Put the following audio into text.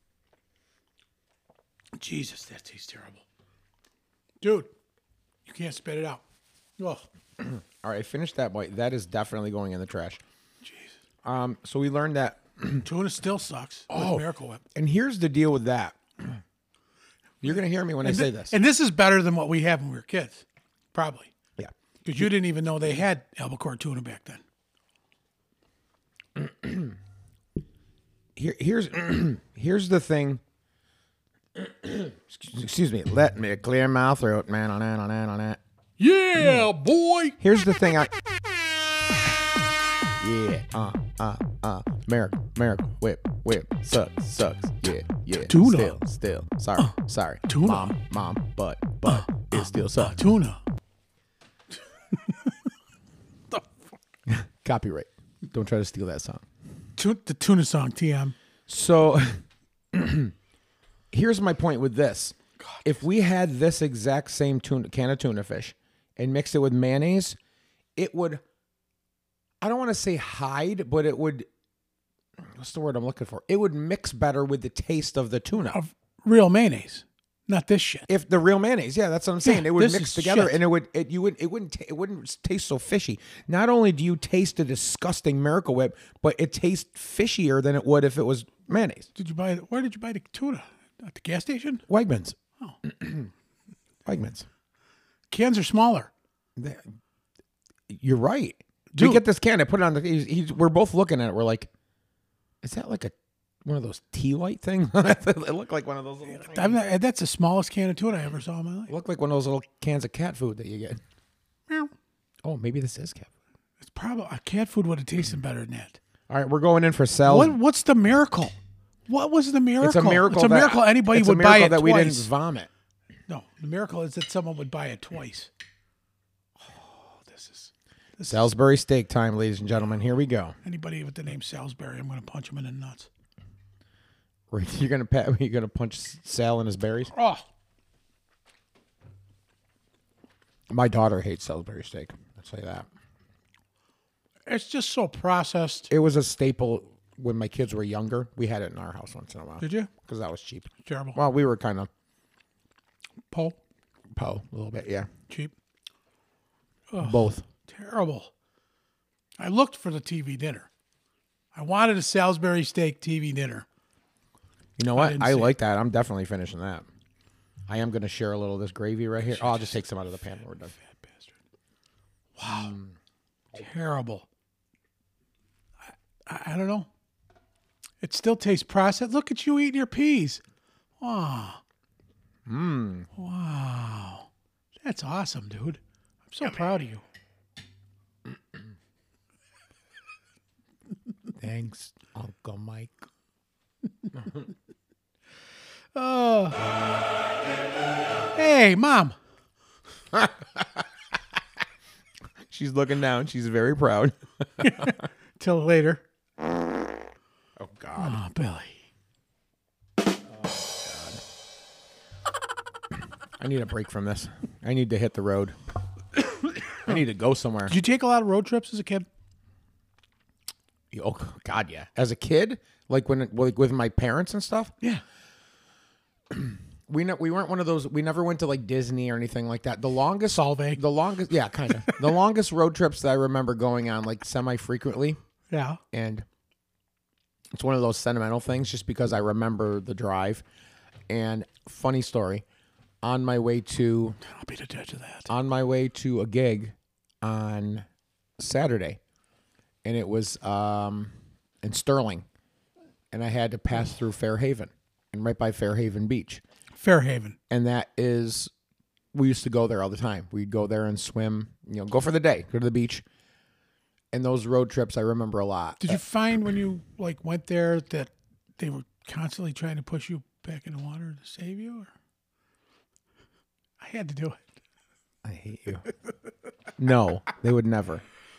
Jesus, that tastes terrible. Dude, you can't spit it out. Oh, All right, finish that bite. That is definitely going in the trash. Jesus. Um, so we learned that, Mm, Tuna still sucks. Oh, Oh. Miracle Whip. and here's the deal with that. You're gonna hear me when I say this. And this is better than what we had when we were kids, probably. Yeah. Because you didn't even know they had albacore tuna back then. Here, here's here's the thing. Excuse me. Let me clear my throat, man. On that, on that, on that. Yeah, boy. Here's the thing. I yeah. Uh uh uh. Miracle, miracle, whip, whip. Sucks, sucks. Yeah, yeah. Tuna. Still, still. Sorry, sorry. tuna. Mom, mom. But, but it still sucks. Tuna. Copyright. Don't try to steal that song. Tu- the tuna song, TM. So here's my point with this. If we had this exact same tuna, can of tuna fish and mixed it with mayonnaise, it would, I don't want to say hide, but it would, what's the word I'm looking for? It would mix better with the taste of the tuna. Of real mayonnaise, not this shit. If the real mayonnaise, yeah, that's what I'm saying. Yeah, it would this mix is together, shit. and it would it you would it wouldn't ta- it wouldn't taste so fishy. Not only do you taste the disgusting Miracle Whip, but it tastes fishier than it would if it was mayonnaise. Did you buy it? Where did you buy the tuna? At the gas station? Wegmans. Oh. Wegmans. Cans are smaller. They- You're right. Dude. We get this can. I put it on the. He's, he's, we're both looking at it. We're like, is that like a one of those tea light things? it looked like one of those. Little I've not, that's the smallest can of tuna I ever saw in my life. it looked like one of those little cans of cat food that you get. Meow. Oh, maybe this is cat. food. It's probably uh, cat food would have Mm. tasted better than that. All right, we're going in for sell. What what's the miracle? What was the miracle? Oh. It's a miracle. It's a that- miracle anybody it's a would miracle buy it that we twice. didn't vomit. no, the miracle is that someone would buy it twice. Oh, this is Salisbury steak time, ladies and gentlemen. Here we go. anybody with the name Salisbury. I'm going to punch him in the nuts. Right, You're gonna pat, you're gonna punch Sal in his berries. Oh, My daughter hates Salisbury steak. I'll say that. it's just so processed. It was a staple when my kids were younger. We had it in our house once in a while Did you? because that was cheap. Terrible. Well, we were kind of Paul, po a little bit, yeah. cheap. Both. Terrible. I looked for the TV dinner. I wanted a Salisbury steak TV dinner. You know what? didn't I, see like that. I'm definitely finishing that. I am going to share a little of this gravy right here. Oh, I'll just take some out of the pan when we're done. That bastard. Wow. Terrible. I, I, I don't know. It still tastes processed. Look at you eating your peas. Wow. Mmm. Wow. That's awesome, dude. I'm so proud of you. Thanks, Uncle Mike. Oh. Hey, mom. She's looking down. She's very proud. Till later. Oh, God. Oh, Billy. I need a break from this. I need to hit the road. I need to go somewhere. Did you take a lot of road trips as a kid? Oh God, yeah. As a kid, like when like with my parents and stuff, Yeah. we ne- we weren't one of those. We never went to like Disney or anything like that. The longest Solvay. the longest, yeah, kind of the longest road trips that I remember going on like semi frequently, Yeah. and it's one of those sentimental things just because I remember the drive. And funny story, on my way to I'll be the judge of that. on my way to a gig on Saturday, and it was um, in Sterling, and I had to pass through Fairhaven and right by Fairhaven Beach, Fairhaven. and that is we used to go there all the time. We'd go there and swim, you know, go for the day, go to the beach, and those road trips I remember a lot. Did you find when you like went there that they were constantly trying to push you back in the water to save you? Or? I had to do it. I hate you. no, they would never.